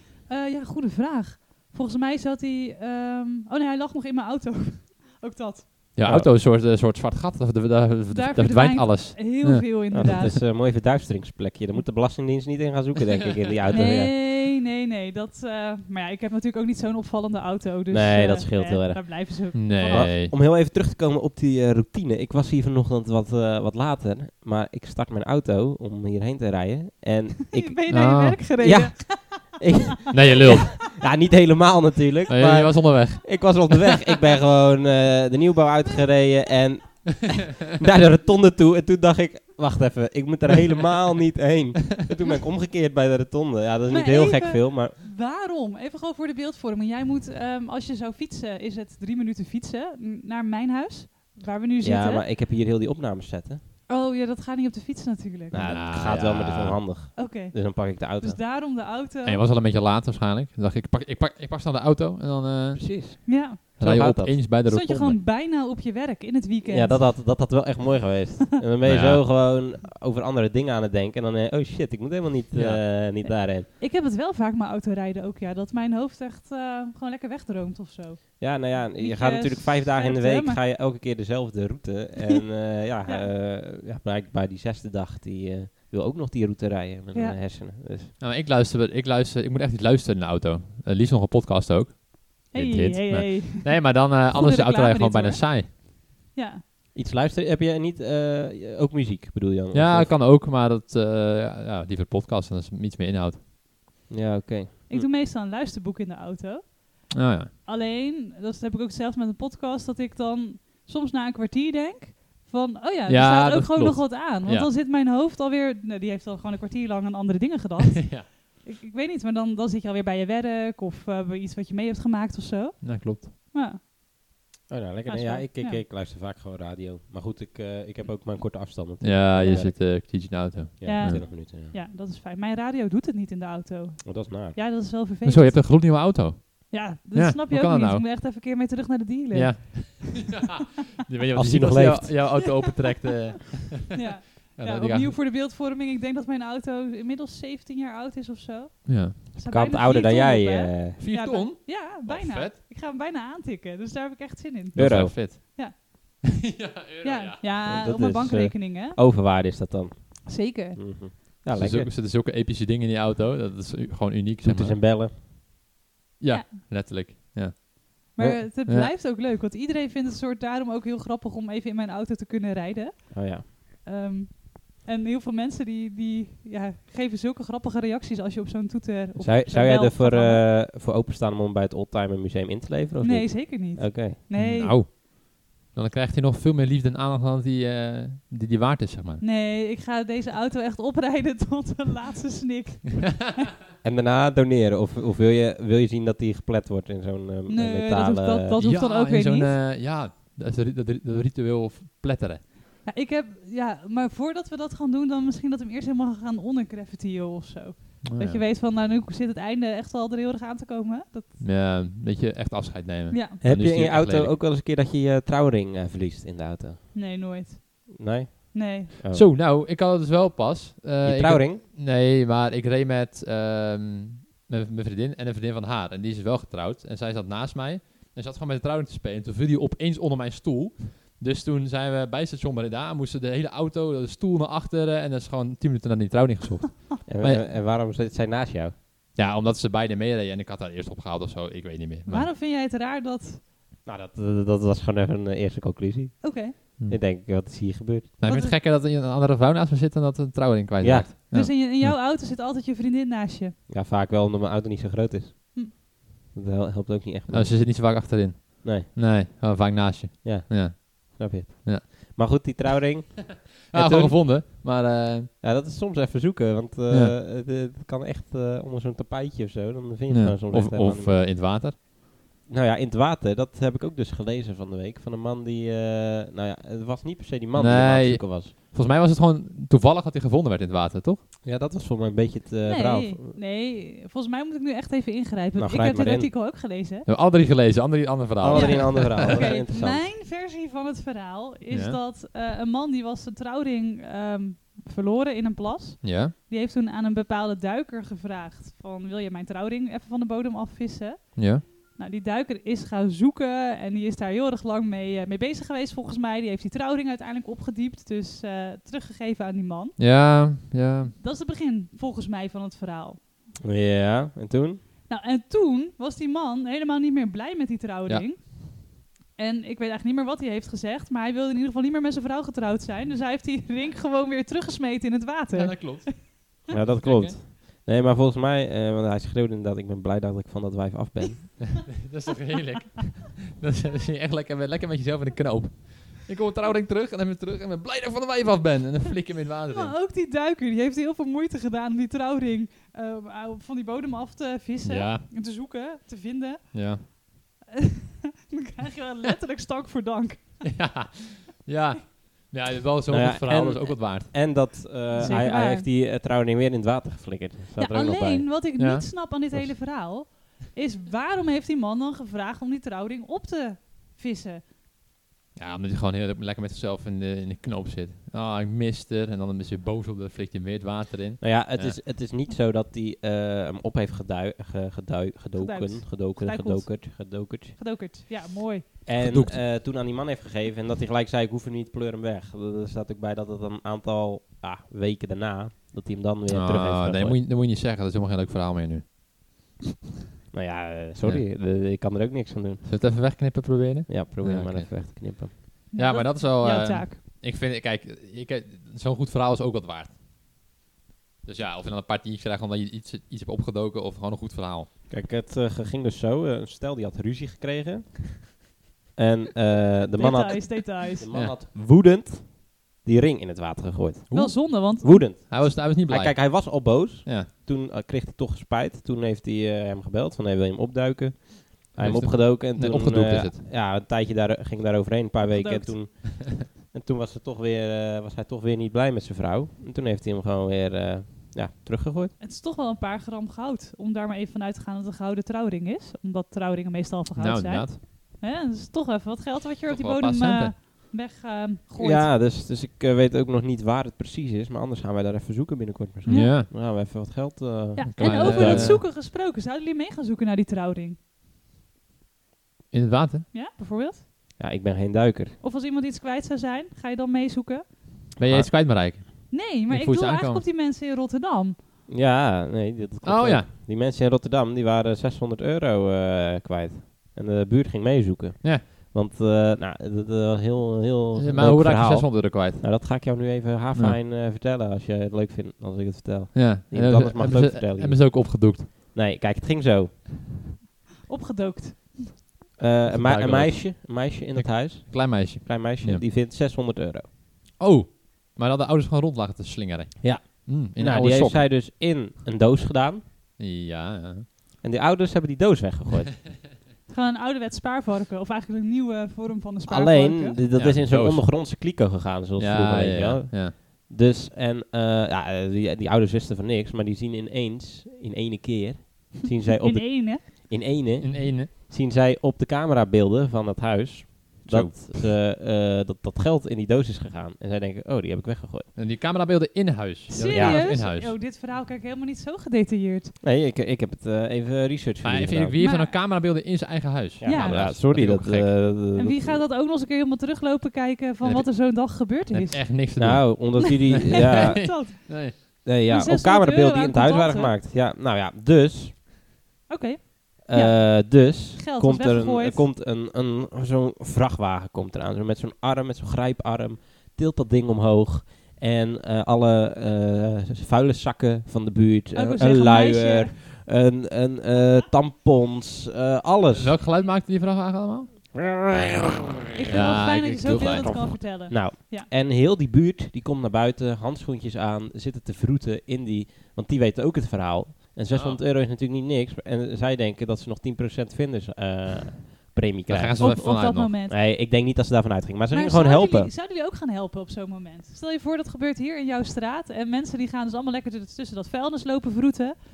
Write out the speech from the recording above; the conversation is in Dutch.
Oh, Eh, ja, goede vraag. Volgens mij zat hij. ehm, oh nee, hij lag nog in mijn auto. Ook dat. ja, Ja. auto is een soort, eh, soort zwart gat, daar, daar, daar- daar verdwijnt verdwijnt- alles. Heel Ja. veel Nou, inderdaad. dat is een mooi verduisteringsplekje. Daar moet de Belastingdienst niet in gaan zoeken, denk ik, in die auto. Ja. nee, nee, nee. Dat, eh, maar ja, ik heb natuurlijk ook niet zo'n opvallende auto. Dus, Nee, eh, dat scheelt eh, heel erg. Daar blijven ze. Nee. Om heel even terug te komen op die eh, routine. Ik was hier vanochtend wat, eh, wat later, maar ik start mijn auto om hierheen te rijden. En ik... ben je naar Ah. je werk gereden? ja, ik, Nee, je lult. ja, niet helemaal natuurlijk, Nee, maar je was onderweg. ik was onderweg. ik ben gewoon eh, de nieuwbouw uitgereden en naar de rotonde toe. En toen dacht ik, wacht even, ik moet er helemaal niet heen. En toen ben ik omgekeerd bij de rotonde. Ja, dat is Maar niet heel even- gek veel, maar... Waarom? Even gewoon voor de beeldvorming. Jij moet, ehm, als je zou fietsen, is het drie minuten fietsen n- naar mijn huis. Waar we nu Ja, zitten. maar ik heb hier heel die opnames zetten. Oh ja, dat gaat niet op de fiets natuurlijk. Nou, Nou, dat gaat wel, maar dat is ja. onhandig. Oké. Dus dan pak ik de auto. Dus daarom de auto. En je was al een beetje laat waarschijnlijk. Dan dacht ik, ik pak, ik pak, ik pak snel de auto en dan... eh, Precies. Ja. Rij je gaat dat. opeens bij de Zat je rotonde. gewoon bijna op je werk in het weekend. Ja, dat had, dat had wel echt mooi geweest. en dan ben je Nou ja. zo gewoon over andere dingen aan het denken. En dan, eh, oh shit, ik moet helemaal niet, Ja. eh, niet daarheen. Ik heb het wel vaak maar autorijden ook, ja. Dat mijn hoofd echt eh, gewoon lekker wegdroomt of zo. Ja, nou ja, je Niet, gaat eh, natuurlijk vijf dagen in de scherpte, week, maar- ga je elke keer dezelfde route. En eh, ja, Ja. eh, ja, blijkbaar die zesde dag, die eh, wil ook nog die route rijden met Ja. mijn hersenen. Dus Nou, ik luister, wel- ik luister, ik moet echt niet luisteren in de auto. Eh liefst nog een podcast ook. Hey, Hit, hit. hey, Maar- hey. Nee, maar dan eh, anders is de reclame autorij gewoon dit, bijna hoor. saai. Ja. iets luisteren, heb je niet, eh, ook muziek bedoel je dan? Ja, Of- kan ook, maar dat, eh ja, ja, liever podcast, dan is iets meer inhoud. Ja, oké. Ik Hm. doe meestal een luisterboek in de auto. Nou ja. Alleen, dat heb ik ook zelf met een podcast, dat ik dan soms na een kwartier denk van, oh ja, er Ja, staat ook dat gewoon klopt. nog wat aan. Want Ja. dan zit mijn hoofd alweer, nou, die heeft al gewoon een kwartier lang aan andere dingen gedacht. ja, ik, ik weet niet, maar dan, dan zit je alweer bij je werk of eh, bij iets wat je mee hebt gemaakt of zo. dat klopt. Maar, Oh, nou, lekker. Ah, is ja, wel- ik, ik, ja. ik luister vaak gewoon radio. Maar goed, ik, eh, ik heb ook mijn korte afstanden. Ja, je Ja. zit eh kritisch in de auto. Ja. 20 minuten. Ja. ja, dat is fijn. Mijn radio doet het niet in de auto. Oh, dat is naar. Ja, dat is wel vervelend. Zo, je hebt een gloednieuwe auto. Ja, dat Ja, snap hoe je kan dat ook niet. nou? Ik moet echt even een keer mee terug naar de dealer. Ja. ja. Je weet je wat Als die die nog jou- leeft. jouw auto opentrekt. eh, ja, ja. dan Ja, die opnieuw gaat- voor de beeldvorming. Ik denk dat mijn auto inmiddels 17 jaar oud is of zo. Ja. Er staat Kamp bijna ouder dan vier ton jij. op, hè? eh Vier Ja, ton? Dat bij- ja, bijna. vet. Ik ga hem bijna aantikken, dus daar heb ik echt zin in. is Euro. wel vet. Ja. ja, euro, Ja, ja. ja, Ja, dat op mijn is, eh, bankrekening, hè? overwaarde is dat dan. Zeker. Mhm. Ja, er lekker. zitten zulke, epische dingen in die auto. Dat is u- gewoon uniek, zeg Toeters maar. en bellen. Ja, Ja. letterlijk. Ja. Maar Ja. het, het Ja. blijft ook leuk, want iedereen vindt het soort daarom ook heel grappig om even in mijn auto te kunnen rijden. Oh ja. Ehm, en heel veel mensen die, die ja, geven zulke grappige reacties als je op zo'n toeter... Of Zou, zo'n zou jij bel ervoor gaat hangen. eh voor openstaan om bij het Oldtimer Museum in te leveren? Of Nee, niet? Eh, zeker niet. Oké. Nee. Nou, dan krijgt hij nog veel meer liefde en aandacht dan die, eh, die, die waard is, zeg maar. Nee, ik ga deze auto echt oprijden tot de laatste snik. En daarna doneren? Of, of wil, je, wil je zien dat die geplet wordt in zo'n eh, Nee, dat metalen... hoeft- dat- dat- hoeft ja, dan ook in weer zo'n, niet. eh, ja, dat, is ri- dat, ri- dat ritueel pletteren. Ja, Nou, ik heb, ja, maar voordat we dat gaan doen, dan misschien dat we hem eerst helemaal gaan ondergraffitiën of zo. Oh, dat ja. je weet van, nou nu zit het einde echt al er heel erg aan te komen. Dat, Ja, dat je echt afscheid nemen. ja, Heb Dan is je in die je echt auto lelijk. ook wel eens een keer dat je je trouwring eh, verliest in de auto? nee, nooit. Nee? Nee. Oh. Zo, nou, ik had het dus wel pas. Eh, je ik trouwring? heb- nee, maar ik reed met ehm, met mijn vriendin en een vriendin van haar. En die is dus wel getrouwd. En zij zat naast mij. En zat gewoon met de trouwring te spelen. En toen viel die opeens onder mijn stoel. Dus toen zijn we bij station Breda. Moesten de hele auto, de stoel naar achteren. En dat is gewoon tien minuten naar die trouwring gezocht. En, Maar ja. en waarom zit zij naast jou? ja, omdat ze beide meereden. En ik had haar eerst opgehaald of zo. Ik weet niet meer. Maar- Waarom vind jij het raar dat... Nou, dat, dat, dat was gewoon even een eh, eerste conclusie. Oké. Hm. Ik denk, wat is hier gebeurd? Nou, ik vind het gekker dat er een andere vrouw naast me zit en dat een trouwring kwijtraakt. Ja. Dus in, je- in jouw auto zit altijd je vriendin naast je. Ja, vaak wel, omdat mijn auto niet zo groot is. Hm. Dat hel- helpt ook niet echt. Nou, ze zit niet zo vaak achterin. Nee, Nee, gewoon vaak naast je. Ja. ja. snap je het. Ja. Maar goed, die trouwring, Ah, toen? gewoon gevonden. Maar eh, ja, dat is soms even zoeken. Want eh, Ja. het, het kan echt eh, onder zo'n tapijtje of zo. Dan vind je het ja. gewoon soms Of, echt helemaal of niet meer. eh, in het water. Nou ja, in het water, dat heb ik ook dus gelezen van de week. Van een man die, eh, nou ja, het was niet per se die man die aan het Nee. zoeken was. Volgens mij was het gewoon toevallig dat hij gevonden werd in het water, toch? Ja, dat was voor mij een beetje het eh, verhaal. nee, nee, volgens mij moet ik nu echt even ingrijpen. Nou, want ik grijp heb dit maar in. artikel ook gelezen. We hebben alle drie gelezen, andere ander verhaal. Allemaal in een ander verhaal, Oh, dat Oké, is interessant. mijn versie van het verhaal is Ja. dat eh, een man die was zijn trouwring ehm, verloren in een plas. Ja. Die heeft toen aan een bepaalde duiker gevraagd van wil je mijn trouwring even van de bodem afvissen? Ja. Nou, die duiker is gaan zoeken en die is daar heel erg lang mee, eh, mee bezig geweest volgens mij. Die heeft die trouwring uiteindelijk opgediept, dus eh, teruggegeven aan die man. Ja, ja. Dat is het begin volgens mij van het verhaal. Ja, en toen? Nou, en toen was die man helemaal niet meer blij met die trouwring. En ik weet eigenlijk niet meer wat hij heeft gezegd, maar hij wilde in ieder geval niet meer met zijn vrouw getrouwd zijn. Dus hij heeft die ring gewoon weer teruggesmeten in het water. klopt. Ja, dat klopt. Nee, maar volgens mij, eh, want hij schreeuwde inderdaad, ik ben blij dat ik van dat wijf af ben. dat is toch heerlijk? dat is je echt lekker, lekker met jezelf in de knoop. Ik kom trouwring terug en dan weer terug en ben blij dat ik van de wijf af ben. En dan flik hem in het water Oh, Maar Oh, ook die duiker, die heeft heel veel moeite gedaan om die trouwring eh, van die bodem af te vissen. Ja, En te zoeken, te vinden. ja. Dan krijg je wel letterlijk stank voor dank. ja. Ja. Ja, het is wel zo'n Nou ja, goed verhaal, en- dat is ook wat waard. En dat eh, hij, hij waar. heeft die eh, trouwring weer in het water geflikkerd. Staat Ja, er ook nog bij. alleen wat ik Ja. niet snap aan dit Dat is- hele verhaal. is waarom heeft die man dan gevraagd om die trouwring op te vissen? Ja, omdat hij gewoon heel lekker met zichzelf in de, in de knoop zit. Ah, ik mist er. En dan is hij boos op, dan flikt hij weer het water in. Nou ja, het, Ja. Is, het is niet zo dat hij eh, hem op heeft gedui, ge- gedui- gedoken, Geduikt. gedoken, Geduikeld. gedokerd, gedokerd. Gedokerd. Ja, mooi. En Gedoekt. eh, toen aan die man heeft gegeven en dat hij gelijk zei, ik hoef hem niet, pleur hem weg. Er staat ook bij dat het een aantal ah, weken daarna, dat hij hem dan weer terug heeft Ah, nee, gegooid. moet je, dat moet je niet zeggen. Dat is helemaal geen leuk verhaal meer nu. Nou ja, eh, sorry, eh, ik kan er ook niks aan doen. Zullen we het even wegknippen proberen? Ja, probeer Ja, maar oké. even weg te knippen. Ja, maar dat is wel... Jouw eh, taak. ik vind, kijk, je kijkt- zo'n goed verhaal is ook wat waard. Dus ja, of je dan een paar tientjes krijgt omdat je iets, iets hebt opgedoken of gewoon een goed verhaal. Kijk, het eh, ging dus zo. eh, een stel die had ruzie gekregen. En eh, de man, had, Details, details. de man Ja. had woedend die ring in het water gegooid. Hoe? Wel zonde, want Woedend. Hij was, hij was niet blij. Hij, Ah, kijk, hij was al boos. ja. Toen eh, kreeg hij toch spijt. Toen heeft hij eh, hem gebeld van, hey, wil je hem opduiken? Hij heeft hem hem- opgedoken. En nee, toen, opgedoekt eh, is het. Ja, een tijdje daar, ging daar overheen, een paar weken. En toen, Gedoekt. en toen was, ze toch weer, eh, was hij toch weer niet blij met zijn vrouw. En toen heeft hij hem gewoon weer eh, ja, teruggegooid. het is toch wel een paar gram goud. Om daar maar even vanuit te gaan dat het een gouden trouwring is. Omdat trouwringen meestal van goud Nou, zijn. inderdaad. Hè, dat is toch even wat geld wat je er op die Toch wel een bodem paar eh, centen. weg ehm, gooit. Ja, dus, dus ik eh, weet ook nog niet waar het precies is. Maar anders gaan wij daar even zoeken binnenkort misschien. Ja. Ja. Dan gaan Nou, we even wat geld... eh, Ja, Kan en je, over eh, het zoeken gesproken. Zouden jullie mee gaan zoeken naar die trouwring? In het water. Ja, bijvoorbeeld? Ja, ik ben geen duiker. Of als iemand iets kwijt zou zijn, ga je dan meezoeken? Ben je Ah. iets kwijt, Marijke? Nee, maar Je voelt ik doe ze eigenlijk aankomen. op die mensen in Rotterdam. Ja, nee, dat klopt Oh ook. ja. Die mensen in Rotterdam, die waren 600 euro eh, kwijt. En de buurt ging meezoeken. Ja. Dus, Want, eh, nou, dat dat was heel, heel Maar leuk hoe raak je verhaal. 600 euro kwijt? Nou, dat ga ik jou nu even haarfijn eh, vertellen, als je het leuk vindt, als ik het vertel. Ja. Iemand anders mag het ook hebben, ze, vertellen hier. hebben ze ook opgedoekt. Nee, kijk, het ging zo. Opgedokt. Eh, een, mei- Gebruikelijk. een meisje, een meisje in het huis, Klein meisje. een klein meisje, Ja. die vindt 600 euro. Oh. Maar dat de ouders gewoon rond lagen te slingeren. Ja. Mm, in nou, oude die heeft sok. zij dus in een doos gedaan. Ja. ja. En die ouders hebben die doos weggegooid. Gewoon een ouderwets spaarvarken. Of eigenlijk een nieuwe vorm van een spaarvarken. Alleen, dus d- dat Ja, is in zo'n doos. ondergrondse kliko gegaan, zoals vroeger. Ja, weet je wel. ja, ja. Dus, en eh, ja, eh, die, die ouders wisten van niks, maar die zien ineens, in ene keer, zien zij op In e- de, één, hè? in ene, In één. zien zij op de camerabeelden van het huis dat, ze, eh, dat dat geld in die doos is gegaan. En zij denken, oh, die heb ik weggegooid. En die camerabeelden in huis. Ja, die Serieus? camera's In huis. Oh, dit verhaal kijk ik helemaal niet zo gedetailleerd. Nee, ik, ik heb het eh, even research voor jullie Maar even eerlijk, gedaan. wie heeft Maar- dan camerabeelden in zijn eigen huis? Ja. nou, Ja, dat is- sorry. dat Dat, vind ik ook eh, dat- En wie gaat dat ook nog eens een keer helemaal teruglopen kijken van Nee, wat er zo'n dag gebeurd Dat heeft is? echt niks te Nou, omdat jullie ja, Wat dat? doen. Nee. nee, ja, Maar op 600 camerabeelden euro die in aan het huis waren contanten. gemaakt. Ja, nou ja, dus... Oké, oh, eh, dus Geld komt was er een, weggegooid. er komt een, een zo'n vrachtwagen komt eraan, zo met zo'n arm, met zo'n grijparm, tilt dat ding omhoog en eh, alle eh, vuile zakken van de buurt, Oh, ik eh, wou een zeggen, luier, meisje. een, een eh, tampons, eh, alles. Welk geluid maakte die vrachtwagen allemaal? Ik vind Ja, het wel ik- fijn dat ik je doe zo beeldend gelijk. kan vertellen. Nou, Ja. en heel die buurt die komt naar buiten, handschoentjes aan, zitten te vroeten in die, want die weten ook het verhaal. En Oh. 600 euro is natuurlijk niet niks. En zij denken dat ze nog 10% vinders eh, premie Daar krijgen. gaan ze wel op, even op vanuit dat nog. moment. Nee, ik denk niet dat ze daarvan uitgingen. Maar ze gingen Maar gewoon zouden helpen. Jullie, zouden jullie ook gaan helpen op zo'n moment? Stel je voor dat gebeurt hier in jouw straat en mensen die gaan dus allemaal lekker tussen- tussen dat vuilnis lopen Oh, vroeten.